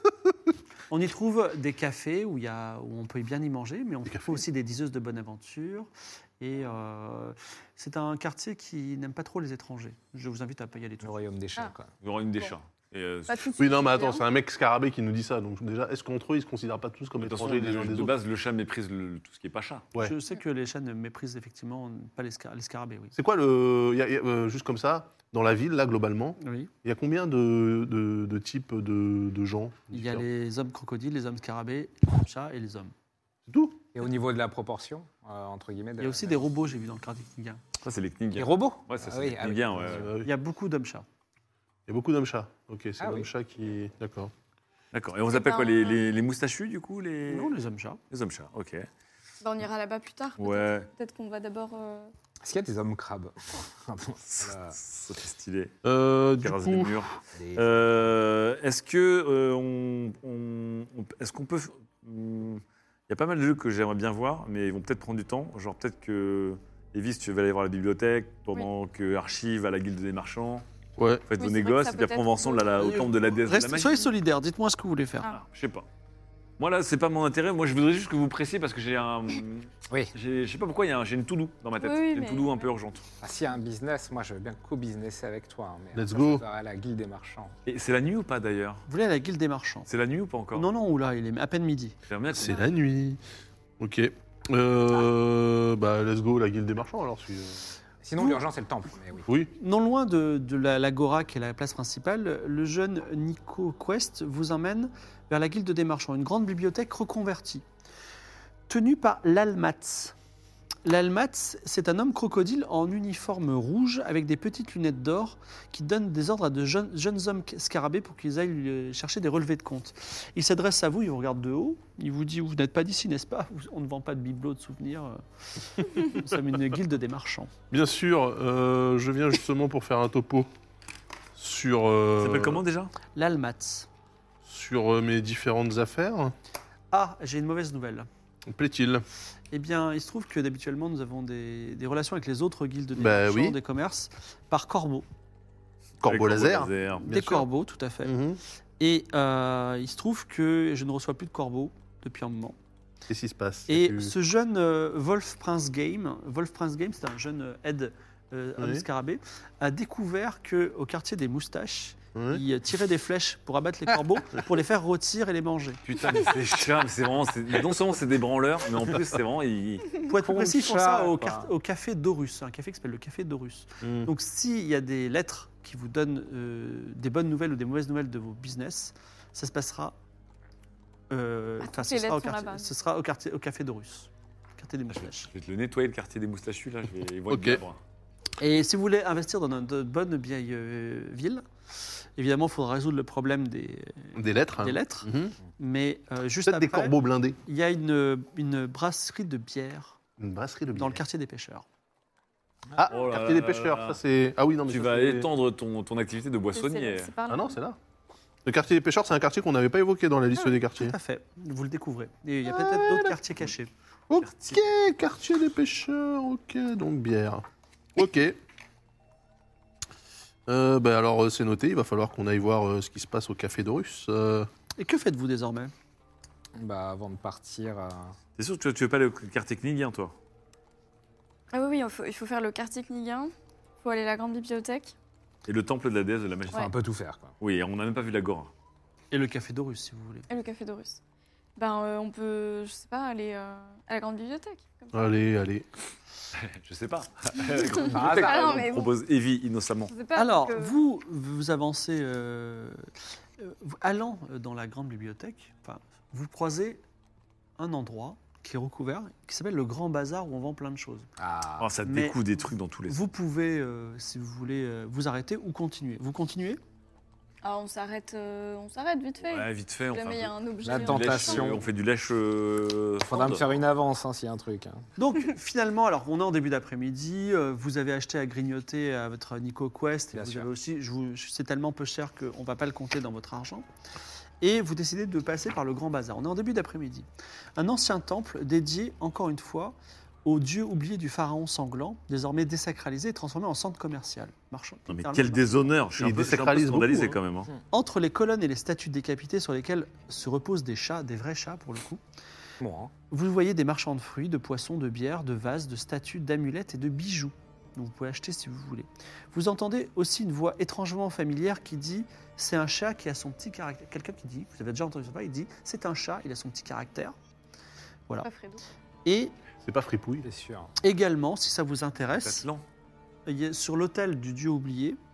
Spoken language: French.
On y trouve des cafés où, il y a, où on peut bien y manger, mais on trouve cafés. aussi des diseuses de bonne aventure. Et euh, c'est un quartier qui n'aime pas trop les étrangers. Je vous invite à pas y aller tout Le royaume des Ah. chats, quoi. Il y aura une des Bon. chats. Et, euh, Pas tout de Oui, suite, non, mais c'est attends, bien. c'est un mec scarabée qui nous dit ça. Donc déjà, est-ce qu'entre eux, ils se considèrent pas tous comme de toute façon, étrangers les uns de des autres base, le chat méprise le- tout ce qui est pas chat. Ouais. Je sais que les chats ne méprisent effectivement pas les, sca- les scarabées, oui. C'est quoi le. il y a- il y a, euh, juste comme ça, dans la ville, là, globalement, Oui. il y a combien de, de- de types de, de gens Il y a différents les hommes crocodiles, les hommes scarabées, les hommes chats et les hommes. C'est tout Et au niveau de la proportion, euh, entre guillemets. de- Il y a aussi des robots, j'ai vu dans le quartier Kinga. Ça, c'est les Kniga. Des robots Ouais, ça, Ah c'est oui, les avec- Kniga, ouais. Euh, Il oui. y a beaucoup d'hommes chats. Il y a beaucoup d'hommes chats. Ok, c'est Ah l'homme oui. chat qui. D'accord. D'accord. Et on s'appelle quoi pas les, un- les, les moustachus, du coup les... Non, les hommes chats. les hommes chats, ok. Bah, on ira là-bas plus tard. peut-être. Ouais. Peut-être qu'on va d'abord. euh, Est-ce qu'il y a des hommes crabes Ça, c'est stylé. Euh, Qui du rase les coup, murs. Des- Euh, est-ce que euh, on, on- on- est-ce qu'on peut f- hmm, il y a pas mal de jeux que j'aimerais bien voir, mais ils vont peut-être prendre du temps. Genre peut-être que Evis, tu vas aller voir la bibliothèque pendant que Archie va à la guilde des marchands. Ouais. Faites Oui, vos c'est vrai que négoces, et ça peut puis après être on va ensemble à la- au temple de la déesse de la Restez- magie. soyez solidaires, dites-moi ce que vous voulez faire. Ah, je sais pas. Moi là, c'est pas mon intérêt. Moi, je voudrais juste que vous pressiez parce que j'ai un. Oui. J'ai- Je sais pas pourquoi, il y a un- j'ai une to-do dans ma tête. Oui, oui, une mais- to-do un peu urgente. Ah, S'il y a un business, moi je veux bien co-businesser avec toi. hein, mais Let's ça, go. ça sera à la guilde des marchands. Et c'est la nuit ou pas d'ailleurs Vous voulez aller à la guilde des marchands C'est la nuit ou pas encore Non, non, oula, il est à peine midi. J'aimerais bien qu'on- C'est la nuit. Ok. Euh, bah, let's go, la guilde des marchands alors. si- euh, Sinon, l'urgence, c'est le temple. Mais oui. Oui. Non loin de, de la- l'agora, qui est la place principale, le jeune Nico Quest vous emmène vers la Guilde des Marchands, une grande bibliothèque reconvertie, tenue par l'Almatz. L'Almatz, c'est un homme crocodile en uniforme rouge avec des petites lunettes d'or qui donne des ordres à de jeunes, jeunes hommes scarabées pour qu'ils aillent euh, chercher des relevés de compte. Il s'adresse à vous, il vous regarde de haut, il vous dit Vous n'êtes pas d'ici, n'est-ce pas Vous- On ne vend pas de bibelots de souvenirs. euh. Nous sommes une guilde des marchands. Bien sûr, euh, je viens justement pour faire un topo sur, euh, Ça s'appelle comment déjà L'Almatz. sur euh, mes différentes affaires. Ah, j'ai une mauvaise nouvelle. Plaît-il Eh bien, il se trouve que d'habituellement, nous avons des, des relations avec les autres guildes des Bah marchands, oui. des commerces, par corbeaux. Avec Corbeau laser Mhm. des corbeaux, tout à Mm. fait. Et euh, il se trouve que je ne reçois plus de corbeaux depuis un moment. Qu'est-ce qui se passe Et Tu- ce jeune euh, Wolf Prince Game, Wolf Prince Game, c'est un jeune euh, aide euh, homme Oui. scarabée, a découvert que au quartier des moustaches, Ouais. il tirait des flèches pour abattre les corbeaux, pour les faire rôtir et les manger. Putain, mais c'est chiant, mais c'est vraiment. c'est- Non seulement c'est des branleurs, mais en plus, c'est vraiment. ils- Pour être plus Pour précis, ils le font ça chat, au, quoi. car- au café Dorus, un café qui s'appelle le café Dorus. Mhm. Donc s'il y a des lettres qui vous donnent euh, des bonnes nouvelles ou des mauvaises nouvelles de vos business, ça se passera. euh, Ah, enfin, toutes ce les sera, au lettres sont quartier, là-bas. ce sera au quartier, au café Dorus, quartier des Ah, moustaches. Je vais te le nettoyer, le quartier des moustachus, là. Je vais y voir Ok. une bière. Et si vous voulez investir dans notre bonne vieille euh, ville, évidemment, il faudra résoudre le problème des, Des lettres. des lettres. Mhm. Mais euh, juste Peut-être après, des corbeaux blindés. il y a une, une brasserie de bière Une brasserie de bière. dans le quartier des pêcheurs. Ah, Oh là quartier là des là pêcheurs. là. Ça, c'est... Ah oui, non, mais Tu ça, vas c'est- étendre ton, ton activité de boissonnier. C'est par là. Ah non, c'est là. Le quartier des pêcheurs, c'est un quartier qu'on n'avait pas évoqué dans la liste des quartiers. Ah, Tout à fait, vous le découvrez. Et il y a peut-être d'autres quartiers cachés. Ok, quartier des pêcheurs, ok, donc bière. Ok. Euh, bah alors euh, c'est noté, il va falloir qu'on aille voir euh, ce qui se passe au Café Dorus. Euh, Et que faites-vous désormais Bah, avant de partir. euh, T'es sûr que tu- tu veux pas le quartier Knigien, toi Ah oui, oui, il faut, il faut faire le quartier Kniguin. Il faut aller à la grande bibliothèque. Et le temple de la déesse de la magie. Enfin, un peu tout faire. Quoi. Oui, et on n'a même pas vu la Gora. Et le café Dorus, si vous voulez. Et le café Dorus. Ben, euh, on peut, je sais pas, aller euh, à la grande bibliothèque. comme ça. allez, allez. Je sais pas. Par hasard. Ah non, On mais bon. propose Evie innocemment. Je sais pas, Alors, donc, euh, vous, vous avancez, euh, euh, vous- allant dans la grande bibliothèque, enfin, vous croisez un endroit qui est recouvert, qui s'appelle le Grand Bazar, où on vend plein de choses. Ah. Oh, ça Mais- découle des trucs dans tous les sens. Vous pouvez, euh, si vous voulez, euh, vous arrêter ou continuer. Vous continuez ah, on s'arrête, euh, on s'arrête vite fait. Ouais, vite fait, on fait un Jamais il y a un objet. La euh, peu de lèche, tentation. euh, on fait du lèche. euh, Faudra me stand. faire une avance hein, s'il y a un truc. hein. Donc, finalement, alors, on est en début d'après-midi, euh, vous avez acheté à grignoter à votre Nico Quest, et Bien vous sûr. avez aussi, je vous- c'est tellement peu cher qu'on ne va pas le compter dans votre argent. Et vous décidez de passer par le Grand Bazar. On est en début d'après-midi. Un ancien temple dédié, encore une fois, au dieu oublié du pharaon sanglant, désormais désacralisé et transformé en centre commercial. Marchand. Non mais littéralement quel marchand. déshonneur Je suis Il un peu, je suis un peu désacralise scandalisé beaucoup, hein. quand même. hein. Entre les colonnes et les statues décapitées sur lesquelles se reposent des chats, des vrais chats pour le coup, Bon, hein. Vous voyez des marchands de fruits, de poissons, de bières, de vases, de statues, d'amulettes et de bijoux. Donc vous pouvez acheter si vous voulez. Vous entendez aussi une voix étrangement familière qui dit C'est un chat qui a son petit caractère. Quelqu'un qui dit Vous avez déjà entendu ça Il dit C'est un chat, il a son petit caractère. pas Fredo. Et C'est pas fripouille. c'est sûr. également, si ça vous intéresse, Atlan. il y a- sur l'autel du dieu oublié,